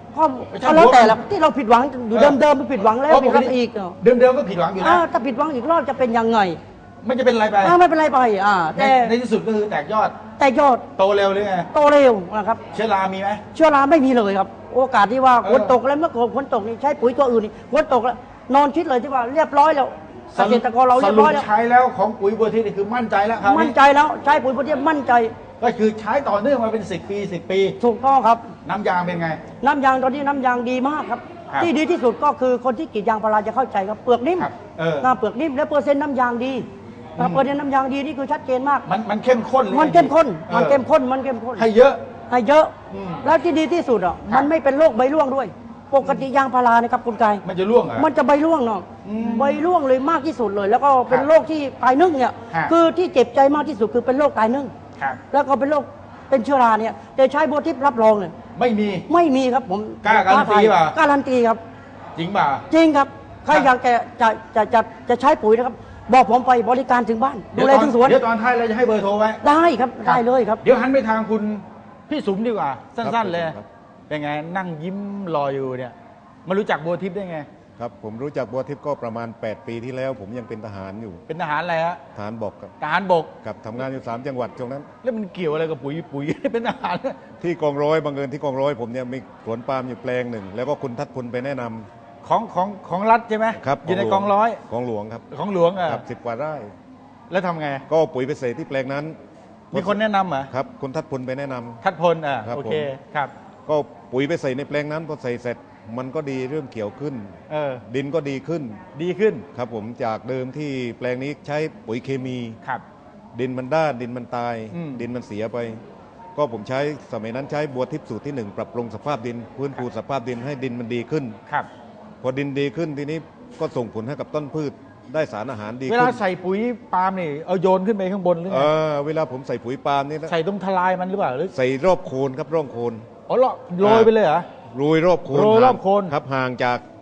ก็ไม่ใช่ก็แล้วแต่หัวละที่เราผิดหวังอยู่เออเดิมเดิมๆผิดหวังแล้วผิดหวังอีกอะเดิมๆก็ผิดหวังอยู่นะ อ่าถ้าผิดหวังอีกรอบจะเป็นยังไง มันจะเป็นอะไรไปอ่าไม่เป็นไรไปอ่าในแต่ในที่สุดก็คือแตกยอดแต่ยอดโตเร็วหรือไงโตเร็วนะครับ เชื้อรามีไหม เชื้อราไม่มีเลยครับ โอกาสที่ว่าเออ ฝนตกแล้วเมื่อก่อนฝนตกนี่ใช้ปุ๋ยตัวอื่นนี่ฝนตกแล้วนอนคิดเลยที่ว่าเรียบร้อยแล้วเกษตรกรเราเรียบร้อยสแล้วใช้แล้วของปุ๋ยบัวทิพย์นี่คือมั่นใจแล้วครับมั่นใจแล้วใช้ปุ๋ยพวกนี้มั่นใจก็คือใช้ต่อเนื่องมาเป็น 10 ปี 10 ปี ถูกต้องครับ น้ำยางเป็นไง น้ำยางตอนนี้น้ำยางดีมากครับ ครับที่ดีที่สุดก็คือคนที่กรีดยางพาราจะเข้าใจครับเปลือกนิ่มครับเออ หน้าเปลือกนิ่มและเปอร์เซ็นต์น้ำยางดี อืมเปอร์เซ็นต์น้ำยางดีนี่คือชัดเจนมาก มันมันเข้มข้นเลยมันเข้มข้นออมันเข้มข้น มันเข้มข้น ให้เยอะ ให้เยอะ อืม แล้วที่ดีที่สุดอะครับมันไม่เป็นโรคใบร่วงด้วย ปกติยางพารานะครับคุณกาย มันจะร่วงเหรอ มันจะใบร่วงเนาะอืมใบร่วงเลยมากที่สุดเลย แล้วก็เป็นครับโรคที่ตายนึ่งเนี่ย ฮะ คือที่เจ็บใจมากที่สุดคือเป็นโรคตายนึ่ง ครับ แล้วก็เป็นโรคเป็นเชื้อราเนี่ย แต่ใช้โบทิปรับรองเลยไม่มี ไม่มีครับผมกล้าการันตีเปล่า การันตีครับ จริงเปล่าจริงครับ ใครครับอยากจะจะจะจะจะใช้ปุ๋ยนะครับ บอกผมไปบริการถึงบ้าน ดูแลเยวตอถึงสวน เดี๋ยวตอนท้ายเราจะให้เบอร์โทรไว้ ได้ครับ ได้เลยครับ เดี๋ยวหันไปทางคุณพี่สุมดีกว่า สั้น ๆ เลยครับเป็นไงนั่งยิ้มรออยู่เนี่ย มารู้จักบัวทิพย์ได้ไง ครับ ผมรู้จักบัวทิพย์ก็ประมาณ 8 ปีที่แล้ว ผมยังเป็นทหารอยู่ เป็นทหารอะไรฮะ ทหารบกครับ ทหารบก ครับทำงานอยู่ 3 จังหวัดช่วงนั้น แล้วมันเกี่ยวอะไรกับปุ๋ยปุ๋ยเป็นทหาร ที่กองร้อยบังเอิญที่กองร้อยผมเนี่ยมีสวนปาล์มอยู่แปลงหนึ่ง แล้วก็คุณทัดพลไปแนะนำ ของของของรัฐใช่ไหมครับอยู่ในกองร้อยกองหลวงครับของหลวงอะครับสิบกว่าไร่ แล้วทำไง ก็เอาปุ๋ยไปใส่ที่แปลงนั้น มีคนแนะนำเหรอครับคุณทัดพลไปแนะนำทัดพลอะครับโอเคผมครับ ก็ปุ๋ยไปใส่ในแปลงนั้นพอใส่เสร็จมันก็ดีเริ่มเขียวขึ้นเออดินก็ดีขึ้น ดีขึ้นครับผมจากเดิมที่แปลงนี้ใช้ปุ๋ยเคมีครับ ดินมันด้านดินมันตายอืมดินมันเสียไป ก็ผมใช้สมัยนั้นใช้บัวทิพย์สูตรที่หนึ่งปรับปรุงสภาพดิน พื้นฟูสภาพดินให้ดินมันดีขึ้นครับ พอดินดีขึ้นทีนี้ก็ส่งผลให้กับต้นพืชได้สารอาหารดีเวลาขึ้นใส่ปุ๋ยปาล์มนี่เอาโยนขึ้นไปข้างบนหรือเอไงอเวลาผมใส่ปุ๋ยปาล์มนี่นะใส่ตรงทลายมันหรือเปล่าหรือใส่รอบโคนครับร่องโคน อ๋อโรยไปเลยเหรอ โรยรอบโคนโรยรอบห่างโคนครับห่างจาก